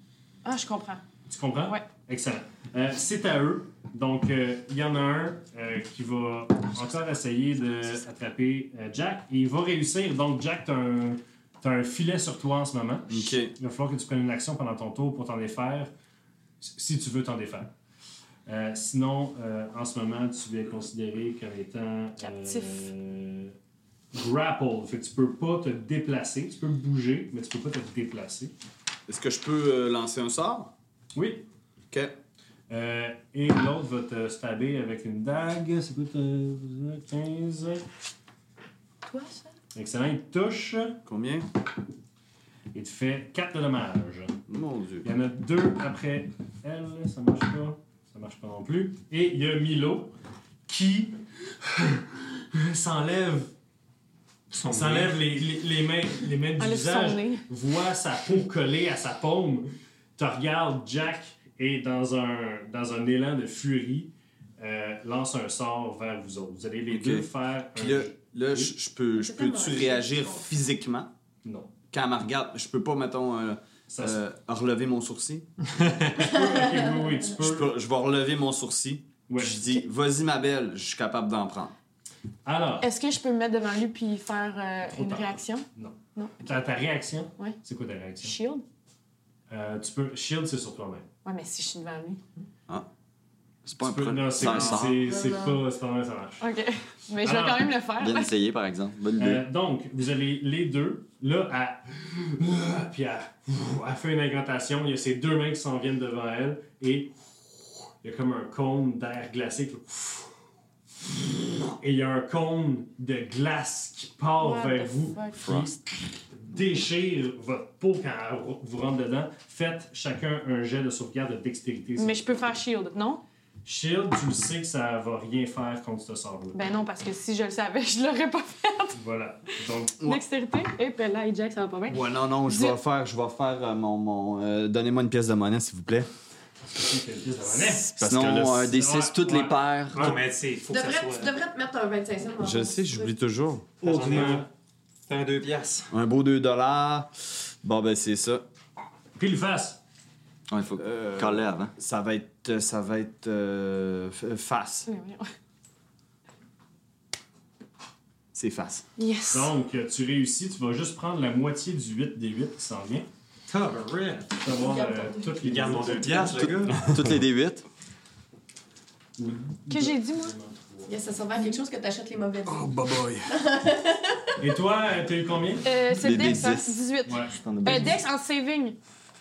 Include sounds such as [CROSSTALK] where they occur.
Ah, je comprends. Tu comprends? Ouais. Excellent. Euh, c'est à eux. Donc, euh, il y en a un euh, qui va encore essayer d'attraper Jack. Et il va réussir. Donc, Jack, t'as un, t'as un filet sur toi en ce moment. Ok. Il va falloir que tu prennes une action pendant ton tour pour t'en défaire, si tu veux t'en défaire. Euh, sinon, euh, en ce moment, tu es considéré comme étant euh, Captif. grapple. Fait que tu peux pas te déplacer. Tu peux bouger, mais tu peux pas te déplacer. Est-ce que je peux euh, lancer un sort Oui. Ok. Euh, et l'autre va te stabber avec une dague. euh, C'est quoi ta- 15. Toi, ça? Excellent. Il te touche. Combien Il te fait 4 de dommages. Mon dieu. Il y en a deux après elle, ça marche pas. Ça marche pas non plus. Et il y a Milo qui [LAUGHS] s'enlève son s'enlève les, les, les mains, les mains du Enlève Ah, visage, son nez. voit sa peau collée à sa paume, te regarde Jack et dans un, dans un élan de furie, euh, lance un sort vers vous autres. Vous allez les Ok. deux faire un... Puis là, là je je peux, je C'est tellement peux-tu vrai. réagir physiquement Non. quand elle me regarde Je peux pas, mettons, euh, Ça se euh, relever mon sourcil. peut. Ok, oui, oui, tu Je, peux. peux- je vais relever mon sourcil. Ouais. Puis Je dis, vas-y ma belle, je suis capable d'en prendre. Alors, Est-ce que je peux me mettre devant lui puis faire euh, Trop une tard. réaction? ta, ta réaction, Ouais. c'est quoi ta réaction? Shield? Euh, tu peux... Shield, c'est sur toi-même. Ouais, mais si je suis devant lui. C'est pas un Tu peux- problème. Non, c'est Ça sort. c'est- c'est pas c'est pas vrai, ça marche. OK. [LAUGHS] Mais je vais Alors- quand même le faire. Bien là. essayé, par exemple. Bonne idée. Euh, donc, vous avez les deux, là, à. [SIGHS] Puis elle, elle fait une incantation, il y a ces deux mains qui s'en viennent devant elle, et il y a comme un cône d'air glacé qui. Et il y a un cône de glace qui part What vers the vous, fuck? qui déchire votre peau quand elle vous rentre dedans. Faites chacun un jet de sauvegarde de dextérité. Mais je peux faire shield, non? Shield, tu le sais que ça va rien faire contre ce sort-là. Ben non, parce que si je le savais, [LAUGHS] je l'aurais pas fait. Voilà. Donc, Ouais. Dextérité. Et puis là, Jack, ça va pas bien. Euh. Ouais, non, non, je Zip. vais le faire, je vais faire euh, mon. mon euh, Donnez-moi une pièce de monnaie, s'il vous plaît. euh, tu fais le pièce de monnaie. Parce Sinon, que là, un des Ouais, six, toutes ouais. les paires. Non, mais tu sais, faut que ça Devrais- soit. Tu devrais te mettre un 25 cents. dans Je ton sais, truc. j'oublie toujours. J'en ai Hautement. un. T'as un deux piastres. Un beau 2 Bon, ben, c'est ça. Puis le face. Ouais, il faut Euh, coller avant. Ça va être. euh, Ça va être. euh, f- face. Oui, voyons. C'est face. Yes. Donc, euh, tu réussis, tu vas juste prendre la moitié du 8 des 8 qui s'en vient. Tabaret. Tu vas voir euh, toutes les Il garde mon deux piastres, le gars. [LAUGHS] Toutes les D8. Que j'ai dit, moi? Yes, ça sert à quelque chose que t'achètes les mauvais dés. bye bye. Et toi, euh, t'as eu combien Euh, c'est Des- Dex, des hein? dix. 18. Ouais. T'en as Euh, bien. Dex en saving.